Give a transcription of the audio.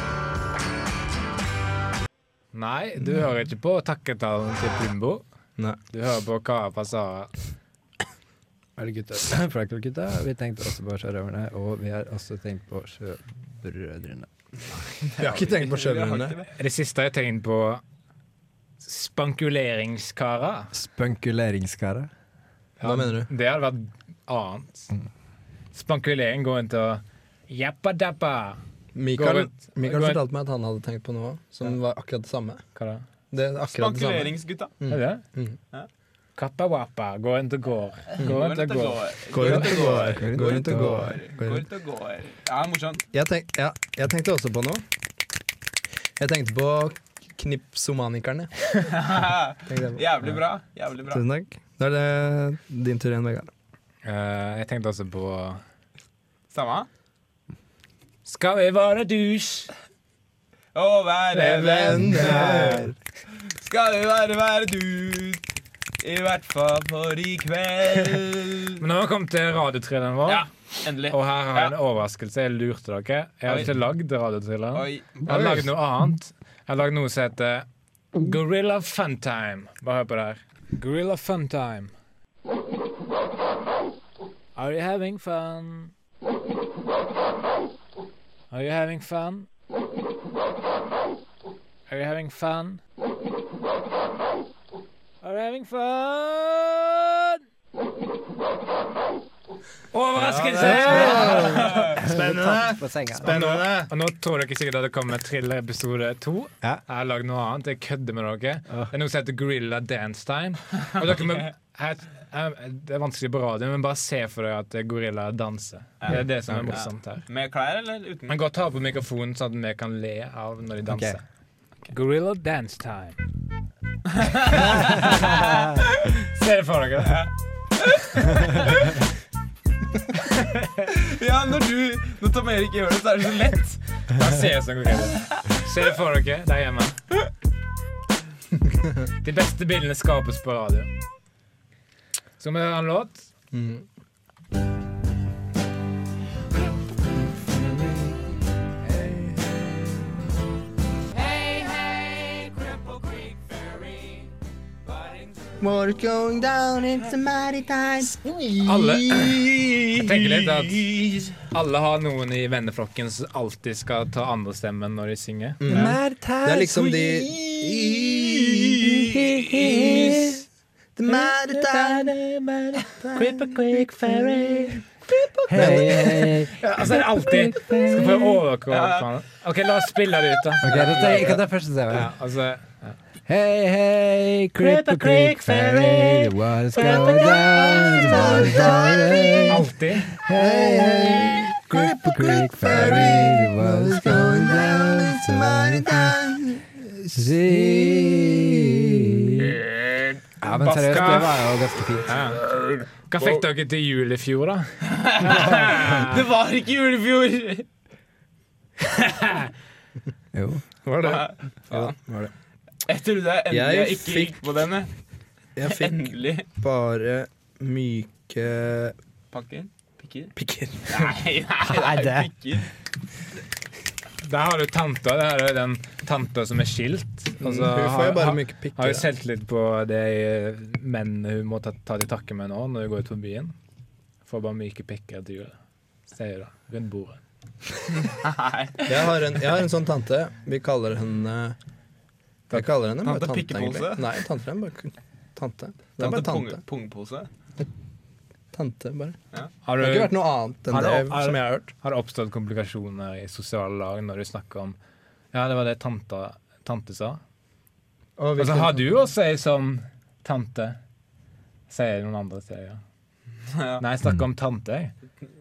Nei, du hører ikke på takketalen til Plumbo. Nei. Du hører på Kara Pasara. Er det gutta? Vi tenkte også på sjørøverne, og vi har også tenkt på sjøbrødrene. Vi har ikke tenkt på sjøbrødrene. Det siste jeg tenkt på Spankuleringskarer. Spankuleringskarer? Hva mener du? Det hadde vært annet. Spankulering går inn til jappa-dappa. Mikael, Mikael fortalte meg at han hadde tenkt på noe som var akkurat det samme. Hva da? Det er akkurat det samme. Spankuleringsgutta. Er det? Mm. Ja. Kappa-wappa, gå rundt og går. Gå til gård. Går rundt og går. Gå rundt og går. Gå rundt og går. Ja, morsomt. Jeg, tenk, ja, jeg tenkte også på noe. Jeg tenkte på knipsomanikerne. Jævlig bra. Jævlig bra. Tusen takk. Da er det din tur igjen, Vegard. Uh, jeg tenkte også på Samme? Skal vi være dusj og være venner. Skal vi være være dusj? I hvert fall for i kveld. Men nå har vi kommet til radiotrilleren vår. Ja, endelig. Og her har jeg en overraskelse. Jeg lurte dere. Jeg har Oi. ikke lagd radiotrilleren. Jeg har lagd noe annet. Jeg har lagd noe som heter Gorilla Funtime. Bare hør på det her. Gorilla Funtime. Are you having fun? Are you having fun? Are you having fun? Are you having fun? Overraskelse! Spennende! Spennende! Og nå tror dere sikkert at det kommer Thriller episode to. Ja. Jeg har lagd noe annet. Jeg kødder med dere. Det er noe som heter Gorilla Dance Time. Og dere må, her, her, det er vanskelig på radio, men bare se for dere at gorilla danser. Det er det som er morsomt her. Med klær eller uten? Men gå og ta på mikrofonen, sånn at vi kan le av når de danser. Gorilla Dance Time. se det for dere. Ja, når du Når Tom Erik gjør det, så er det så lett. Da ser jeg sånn gorilla. Se det for dere der hjemme. De beste bildene skapes på radio. Skal vi høre en låt? Water going down, it's a mighty tide. Alle Jeg tenker litt at alle har noen i venneflokken som alltid skal ta andrestemmen når de synger. Det er liksom de hei. Ja, altså, det er alltid Skal få overkåre OK, la oss spille det ut, da. Ok, det er jeg- jeg kan ta første se. Ja, altså Hei, hei, Cripple Creek Ferry, the water's going down, the water's going down. Alltid. Hei, hei, Cripple Creek Ferry, what water's going down, it's a money time. See. Ja, men seriøst, det var jo ganske fint. Ja. Hva fikk dere til jul i fjor, da? Det var ikke jul i fjor! Jo. Var det? Ja, var det. Jeg trodde jeg endelig Jeg jeg ikke fikk- gikk på denne. Jeg fikk Endelig. bare myke Pakker? Pikker? pikker. Nei, nei, det- pikker. Der har du tanta. Der er den tanta som er skilt. Altså, Hun får jo bare myke pikker. har jo selvtillit på det menn hun må ta, ta til takke med nå når hun går ut på byen. Får bare myke pikker til jul. Sier det. Rundt bordet. Jeg har, en, jeg har en sånn tante. Vi kaller henne Vi kaller henne bare Tante tante, egentlig. Nei, tante er bare tante. Det er bare Tante. Pungpose. Tante, bare. Har Det har ikke vært noe annet enn Har det det- som jeg har hørt. har det oppstått komplikasjoner i sosiale lag når du snakker om Ja, det var det tante, tante sa. Og Og så har du også ei sånn tante. Sier noen andre til ja. Ja. Nei, jeg snakker om tante, jeg.